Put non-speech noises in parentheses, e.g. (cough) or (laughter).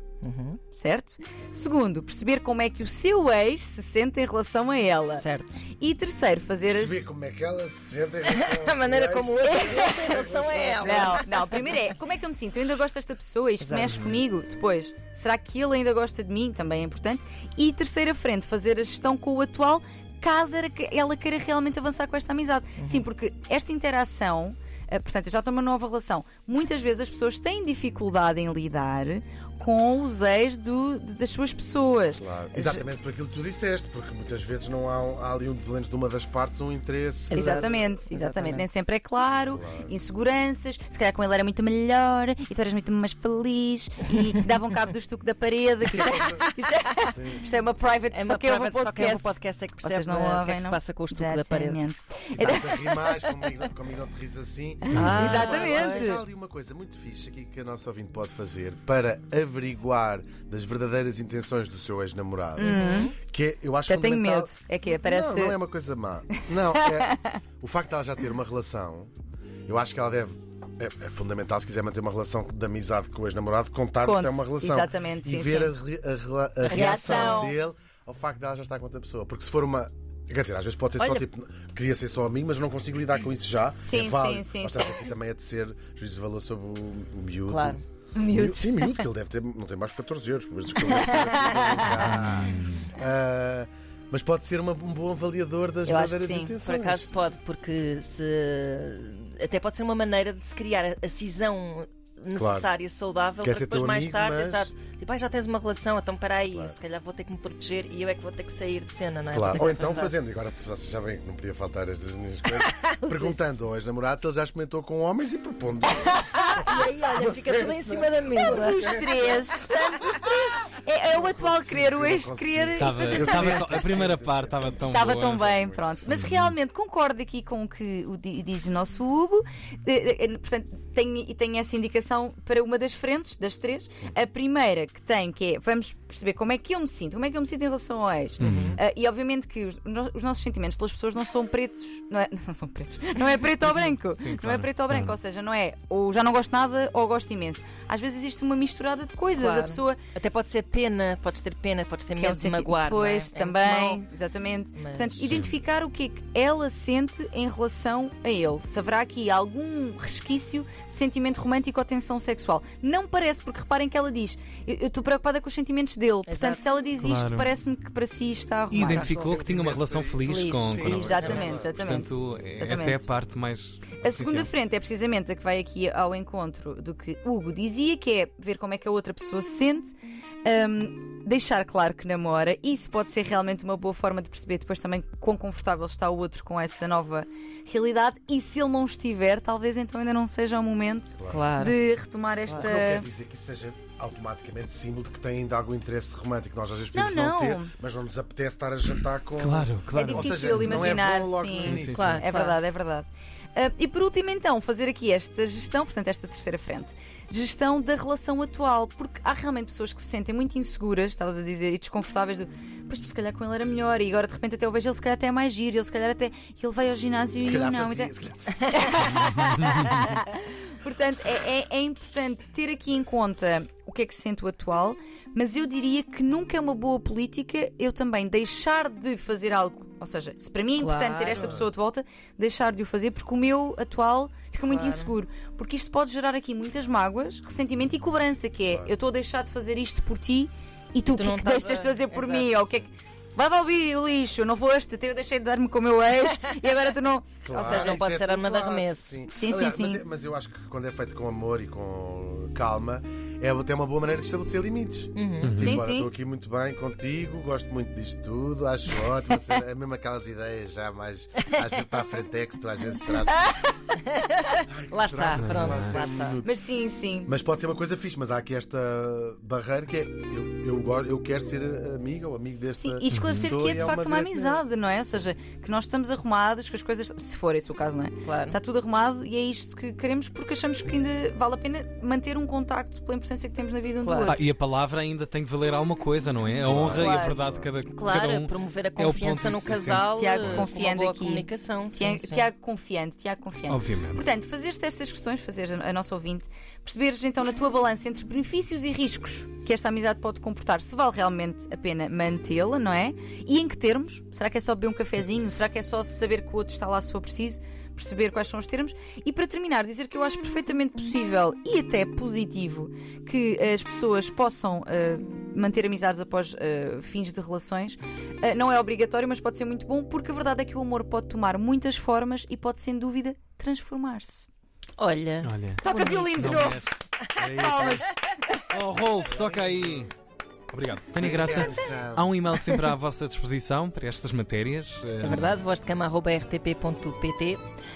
Uhum. Certo? Segundo, perceber como é que o seu ex se sente em relação a ela. Certo. E terceiro, fazer as. Perceber como é que ela se sente em (laughs) relação A maneira ao como ex. ele se sente (laughs) em relação a ela. Não, não, primeiro é como é que eu me sinto? Eu ainda gosto desta pessoa, isto Exato. mexe comigo. Depois, será que ele ainda gosta de mim? Também é importante. E terceira frente, fazer a gestão com o atual, caso ela queira realmente avançar com esta amizade. Sim, porque esta interação. Eh, Portanto, já estou numa nova relação. Muitas vezes as pessoas têm dificuldade em lidar com os ex do- das suas pessoas. Claro, exatamente por aquilo que tu disseste, porque muitas vezes não há, há ali, um, pelo menos de uma das partes, um interesse. Exatamente, exatamente, Exatamente. Nem sempre é claro, inseguranças, se calhar com ele era muito melhor e tu eras muito mais feliz e (laughs) davam cabo do estuque da parede. que Isto é, isto é- isto é uma private, É só uma que é um private, só que é um podcast. é que percebe Vocês não eh, o que ouvem, é que se não? passa com o estuque da parede. Exatamente. E estás a rir mais, comigo, comigo não te assim. Ah, Exatamente. Que há ali uma coisa muito fixe aqui que a nossa ouvinte pode fazer para averiguar das verdadeiras intenções do seu ex-namorado. Que é, eu acho Uhum. Até tenho medo. É que parece. Não, não é uma coisa má. Não, é (laughs) o facto de ela já ter uma relação, eu acho que ela deve. É, é fundamental, se quiser manter uma relação de amizade com o ex-namorado, contar que Conte, tem uma relação. exatamente, e sim, ver sim. A, a a A reação reação. dele ao facto de ela já estar com outra pessoa. Porque se for uma. Quer dizer, às vezes pode ser só Olha- tipo, queria ser só amigo, mas não consigo lidar com isso já. Sim, é válido. sim, sim, Nós estamos aqui também a tecer juízo de valor sobre o, o miúdo. Claro. Miúdo. Sim, miúdo, que ele deve ter, não tem mais que 14 anos. Mas, que ele deve ter- Ah, ah, mas pode ser uma- um bom avaliador das Eu acho que verdadeiras sim. intenções. Por acaso pode, porque se. Até pode ser uma maneira de se criar a cisão necessária, saudável, Quer para depois mais amigo, tarde, mas- exato. Tipo, ah, já tens uma relação, então peraí, se calhar vou ter que me proteger e eu é que vou ter que sair de cena, não é? Claro. Ou então fazendo, agora vocês já veem que não podia faltar estas minhas coisas, (laughs) perguntando ao ex-namorado se ele já experimentou com homens e propondo. E aí, olha, fica tudo em cima da mesa. Os três. Estamos os três. É, é o atual consigo, querer, o ex-querer e Tava, fazer eu tanto. tava- a primeira parte estava tão Estava tão bem, pronto. Mas realmente concordo aqui com o que diz o nosso Hugo. Eh, eh, Portanto, tenho, e tenho essa indicação para uma das frentes, das três. A primeira que tem, que é vamos perceber como é que eu me sinto, como é que eu me sinto em relação ao ex. Eh, e obviamente que os, os nossos sentimentos pelas pessoas não são pretos, não, é, (laughs) não são pretos, não é preto ou branco. (laughs) Sim, Não é claro, preto ou branco, claro. ou seja, não é ou já não gosto nada ou gosto imenso. Às vezes existe uma misturada de coisas. Claro. A pessoa Até pode ser pena, podes ter pena, podes ter que é medo um de senti- magoar. é? Pois, É também, exatamente. Mas- Portanto, Sim. identificar o que é que ela sente em relação a ele. Se haverá aqui algum resquício de sentimento romântico ou tensão sexual. Não parece, porque reparem que ela diz: Eu estou preocupada com os sentimentos dele. Portanto, Exato. se ela diz isto, Claro. parece-me que para si está E arrumado. identificou que tinha uma relação feliz, Feliz, com, sim, com a. Exatamente, exatamente. Portanto, essa é a parte mais. A segunda frente é precisamente a que vai aqui ao encontro do que Hugo dizia, que é ver como é que a outra pessoa se sente, hum, deixar claro que namora. Isso pode ser realmente uma boa forma de perceber depois também quão confortável está o outro com essa nova realidade. E se ele não estiver, talvez então ainda não seja o momento Claro. de retomar esta. Não quer dizer que seja automaticamente símbolo de que tem ainda algum interesse romântico. Nós às vezes podemos Não, não, não. ter, mas não nos apetece estar a jantar com. Claro, É claro. Ou difícil seja, é imaginar, logo sim. Sim, sim, Claro, É claro. verdade, é verdade. Ah, e por último, então, fazer aqui esta gestão, portanto, esta terceira frente. Gestão da relação atual, porque há realmente pessoas que se sentem muito inseguras, estavas a dizer, e desconfortáveis do pois se calhar com ele era melhor, e agora de repente até eu vejo ele se calhar até é mais giro, ele se calhar até ele vai ao ginásio Se e não. fazia, então- se (laughs) Portanto, é, é- é importante ter aqui em conta o que é que se sente o atual, mas eu diria que nunca é uma boa política eu também deixar de fazer algo. Ou seja, se para mim é importante ter esta Claro. pessoa de volta, deixar de o fazer, porque o meu atual fica muito Claro. inseguro. Porque isto pode gerar aqui muitas mágoas, ressentimento e cobrança, que é eu estou a deixar de fazer isto por ti e tu, o Tu que é que estás deixas de a- fazer por Exato. mim? Ou o que é que. Vai de ouvir o lixo, não foste, eu deixei de dar-me com o meu ex e agora tu não. (laughs) Claro, Ou seja, não pode é ser arma de arremesso. Sim, Sim, Aliás, sim, mas, sim. é- mas eu acho que quando é feito com amor e com calma, é até uma boa maneira de estabelecer limites. Uhum. Tipo, Sim, olha, sim. estou aqui muito bem contigo, gosto muito disto tudo, acho (laughs) ótimo. É mesmo aquelas ideias já mais às vezes para a frente é que tu às vezes trazes. (laughs) Lá está, pronto, lá um está. minuto. Mas sim, sim. Mas pode ser uma coisa fixe, mas há aqui esta barreira que é eu eu, eu quero ser amiga ou amigo desta Sim, e esclarecer que é de e facto uma que- amizade, não é? Ou seja, que nós estamos arrumados, que as coisas, se for esse o caso, não é? Claro. Está tudo arrumado e é isto que queremos porque achamos que ainda vale a pena manter um contacto pela importância que temos na vida um Claro. do Ah, outro. e a palavra ainda tem de valer alguma coisa, não é? A honra e a Claro. verdade de cada, Claro, cada um. promover a é confiança ponto no casal. Tiago, com confiando uma boa aqui. comunicação. Tiago, sim, sim. Tiago confiante, Tiago confiante. Obviamente. Portanto, fazer-te estas questões, fazer a, a nossa ouvinte, perceberes então na tua balança entre benefícios e riscos que esta amizade pode comportar, se vale realmente a pena mantê-la, não é? E em que termos? Será que é só beber um cafezinho? Será que é só saber que o outro está lá se for preciso? Perceber quais são os termos e para terminar, dizer que eu acho perfeitamente possível e até positivo que as pessoas possam eh, manter amizades após eh, fins de relações. Eh, não é obrigatório, mas pode ser muito bom, porque a verdade é que o amor pode tomar muitas formas e pode, sem dúvida, transformar-se. Olha, Olha. Toca violino de novo! Palmas! Oh, Rolf, toca aí. Obrigado. Tânia Graça, há um e-mail sempre à vossa disposição para estas matérias. é verdade, voz de.